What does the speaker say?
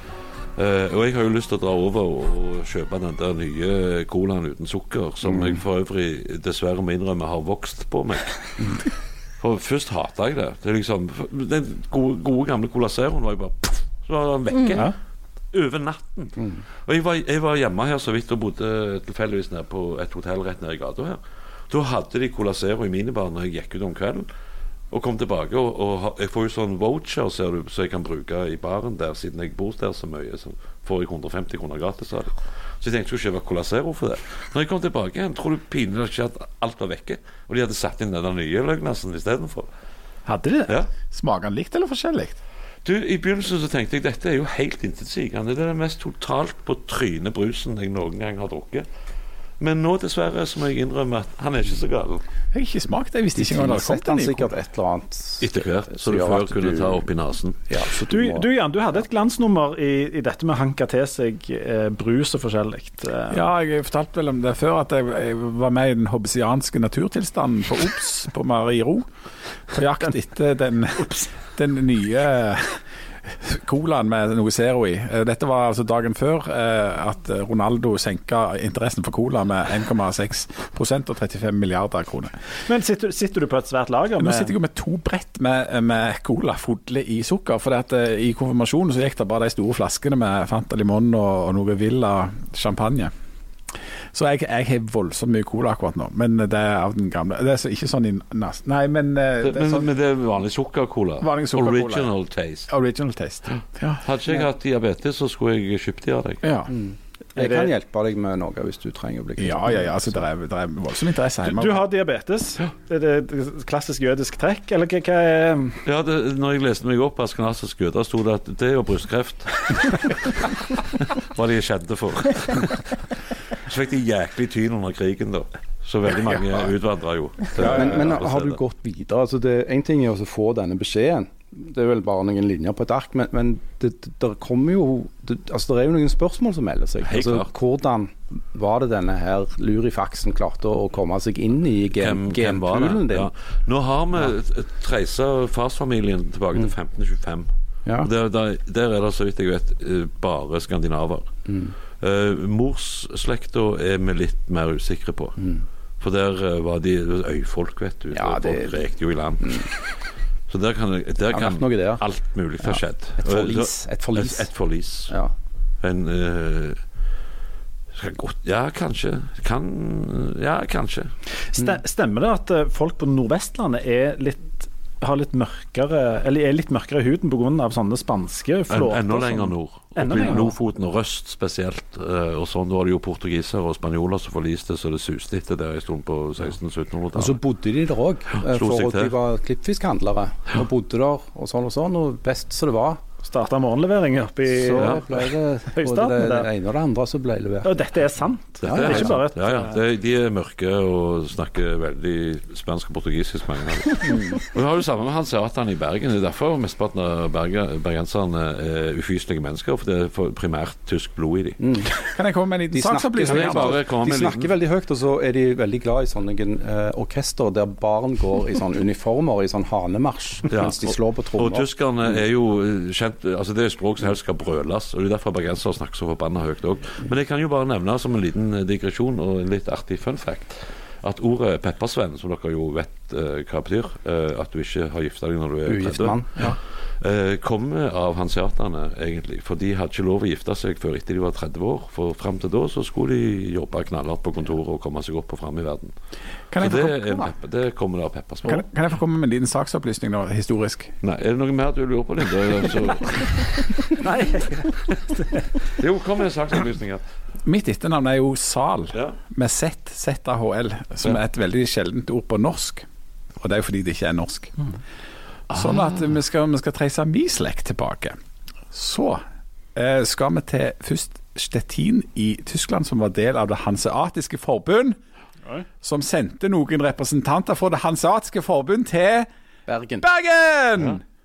Eh, og jeg har jo lyst til å dra over og, og kjøpe den der nye colaen uten sukker, som jeg for øvrig dessverre må innrømme har vokst på meg. For først hata jeg det. det er liksom, den gode, gode gamle Cola Zeroen var jo bare pff, Så var den vekke. Over natten. Og jeg var, jeg var hjemme her så vidt og bodde tilfeldigvis nede på et hotell rett nede i gata her. Da hadde de Cola Zero i minibar når jeg gikk ut om kvelden. Og kom tilbake, og, og ha- jeg får jo sånn voucher ser du, som jeg kan bruke i baren der, siden jeg bor der så mye. Så får jeg 150 kroner gratis av det. Så jeg tenkte jeg skulle kjøpe Cola Zero for det. Når jeg kom tilbake igjen, tror du pinlig ikke at alt var vekke? Og de hadde satt inn den der nye løgnasen istedenfor. Hadde de det? Ja. sånn Smaker den likt eller forskjellig? Du, I begynnelsen så tenkte jeg dette er jo helt intetsigende. Det er den mest totalt på trynet brusen jeg noen gang har drukket. Men nå dessverre så må jeg innrømme at han er ikke så gal. Jeg har ikke smakt det. Jeg visste ikke engang det har hadde kommet en sett han ny Altså, sikkert et eller annet Etter hvert, så som du gjør før at kunne du- ta oppi nesen. Ja, så Du, du, må, du Jan, du hadde et glansnummer i, i dette med å hanke til seg eh, brus og forskjellig. Eh, Ja, jeg fortalte vel om det før, at jeg, jeg var med i den hobbesianske naturtilstanden på Obs på Mariero. På jakt etter den, den nye colaen med noe zero i. Eh, Dette var altså dagen før eh, at Ronaldo senka interessen for cola med 1,6 og 35 milliarder kroner. Men sitter, sitter du på et svært lager Nå med sitter jeg jo med to brett med, med cola fodle i sukker. For at, eh, i konfirmasjonen så gikk det bare de store flaskene med Fanta Limon og, og noe Villa champagne. Så jeg, jeg har voldsomt mye cola akkurat nå, men det er av den gamle. Det er så, ikke sånn i nas... Nei, men eh, det er Men, sånn men det er vanlig sukkercola. Vanlig sukkercola, ja. Original taste. original taste. Ja. Hadde ikke jeg hatt diabetes, så skulle jeg kjøpt de av deg. Ja. jeg kan hjelpe deg med noe hvis du trenger å bli kvitt ja, ja, ja. Altså, det er, det er voldsom interesse Du, hjemme. du har diabetes. Er det et klassisk jødisk trekk, eller hva, hva er Ja, det, når jeg leste meg opp på Askenasisk Gøta, sto det at det er jo brystkreft. Hva de er kjente for. Så fikk de jæklig tyn under krigen, da. Så veldig mange utvandra jo. til Men, men andre har du steder. gått videre? Altså det, en ting er å få denne beskjeden. Det er vel bare noen linjer på et ark, men, men det, det der kommer jo det, altså det er jo noen spørsmål som melder seg. Helt Altså, klart. hvordan var det denne her lurifaksen klarte å komme seg inn i Hvem, gen- hvem var genpoolen det? din? Ja. Nå har vi treisa farsfamilien tilbake til 1525. Mm. Ja. Og Der, der, der er det, så vidt jeg vet, eh, bare skandinaver. Mm. Morsslekta er vi litt mer usikre på. Mm. For der eh, var de øyfolk, vet du. Ja, og det- Mm. Folk rekte jo i land. Så der kan, der har kan vært noe der. alt mulig ha skjedd. Et forlis. Et forlis. Et, et forlis. Ja. En eh, skal godt, Ja, kanskje. Kan Ja, kanskje. Ste- Stemmer det at eh, folk på Nordvestlandet er litt har litt mørkere Eller er litt mørkere i huden pga. sånne spanske En, flåter? enda som- lenger sånn. nord. Enda Oppi lenger nord. Lofoten og Røst spesielt. eh, og sånn, Da var det jo portugisere og spanjoler som forliste så det suste etter der en stund på Og så 1600-1700-tallet. bodde de der òg, slo seg for at de til. var klippfiskhandlere. Og bodde der og sånn og sånn, og best som det var. Starta morgenlevering oppe i Så ja. ble det både Høystaten det, der. det ene og det andre som ble levert. Og dette er sant. Dette det er helt ikke bare sant. et ja, ja. Det, de er mørke og snakker veldig spansk og portugisisk, mange av dem. Og Vi har jo samme med han Seatan i Bergen. Det er derfor mesteparten av berge- bergenserne er ufyselige mennesker. For det er for primært tysk blod i dem. Mm. Kan jeg komme med en De liten saksopplysning? snakker- Kan jeg bare komme de med en liten- snakker veldig høyt, og så er de veldig glad i sånne eh, orkester der barn går i sånne uniformer, i sånn hanemarsj, Ja, mens de slår på Og trommer. tyskerne er jo eh, kjent Altså Det er jo språk som helst skal brøles, og det er derfor bergensere snakker så forbanna høyt òg. Men jeg kan jo bare nevne som en liten eh, digresjon og en litt artig fun fact at ordet peppersvenn, som dere jo vet eh, hva betyr, eh, at du ikke har gifta deg når du er Ugift 30 mann. Ja. eh, kommer av hanseaterne, egentlig. For de hadde ikke lov å gifte seg før etter de var 30 år. For fram til da så skulle de jobbe knallhardt på kontoret og komme seg opp og fram i verden. Kan Så jeg få det, komme- er en pepp- det kommer av peppersvenn. Kan, jeg- kan jeg få komme med en liten saksopplysning nå, historisk? Nei, er det noe mer du lurer på, Linde? Eller Så... Nei. jo, kom med saksopplysninger. Mitt etternavn er jo Sal, Ja. med Z, ZAHL, som er et veldig sjeldent ord på norsk. Og det er jo fordi det ikke er norsk. Sånn at vi skal, vi skal treise min slekt tilbake. Så eh, skal vi til først Stettin i Tyskland, som var del av det hanseatiske forbund. Som sendte noen representanter fra det hanseatiske forbund til Bergen. Bergen!